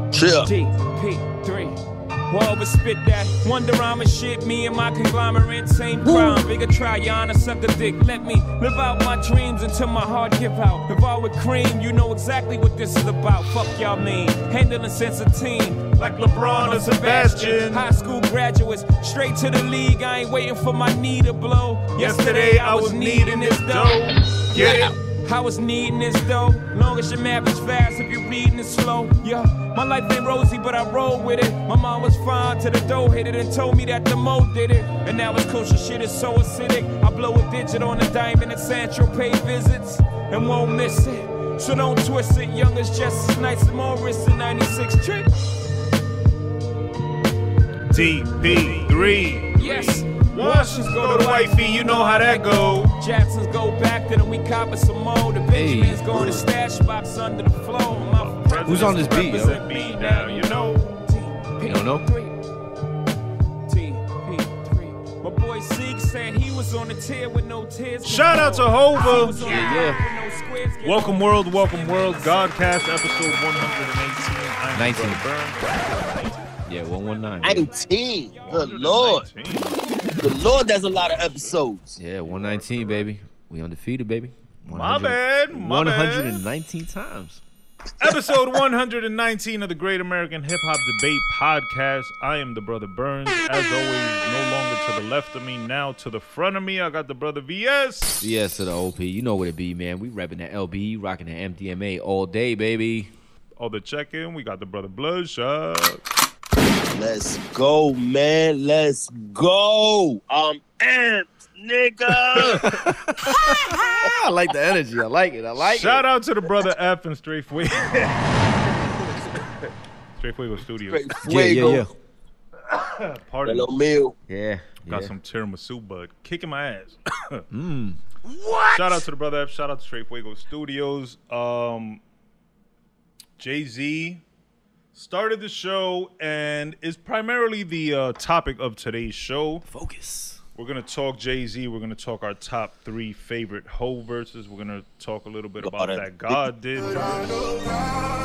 Chill. TP, three. Whoa, but spit that. Wonder I'm a shit. Me and my conglomerate, same crime. Bigger try, you honor, suck a dick. Let me live out my dreams until my heart give out. If I were cream, you know exactly what this is about. Fuck y'all mean. Handling sense of team. Like LeBron or Sebastian. Sebastian. High school graduates. Straight to the league. I ain't waiting for my knee to blow. Yesterday I was needing this dough. Get it? I was needing this though. Long as your map is fast, if you're reading it slow. Yeah, my life ain't rosy, but I roll with it. My mom was fine till the dough hit it and told me that the mo did it. And now it's kosher shit is so acidic. I blow a digit on a diamond and Sancho pay visits and won't miss it. So don't twist it, young is just as nice as Morris the 96 trick. DP3. Yes, Washington's go to wifey, you know how that go. Jackson's go back, then we cop us some more. The Benjamin's go in the stash box under the floor. My Who's on this beat, yo? represent me now, you know. You don't know? TP3. My boy Zeke said he was on the tier with no tears. Shout out to Hova. yeah. Welcome world, welcome world. Godcast episode 118. I'm 19. Brother Burns. Yeah, 119. 19. Good Lord. 119. Good Lord, that's a lot of episodes. Yeah, 119, baby. We undefeated, baby. My 100 bad, my bad. 119 times. Episode 119 of the Great American Hip Hop Debate Podcast. I am the brother Burns. As always, no longer to the left of me, now to the front of me. I got the brother VS. Yes, to the OP. You know what it be, man. We repping the LB, rocking the MDMA all day, baby. All the check in. We got the brother Bloodshot. Let's go, man. Let's go. I'm amped, nigga. Ah, I like the energy. I like it. I like Shout out to the brother F and Straight Fuego. Straight Fuego Studios. Straight fuego. Yeah, yeah, yeah. Pardon Hello, me. Mill. Yeah. Got yeah. some tiramisu, bud. Kicking my ass. Shout out to the brother F. Shout out to Straight Fuego Studios. Um, Jay Z started the show and is primarily the uh, topic of today's show. focus. We're gonna talk Jay Z. We're gonna talk our top three favorite Ho verses. We're gonna talk a little bit about Got it. Oh, that God did, verse.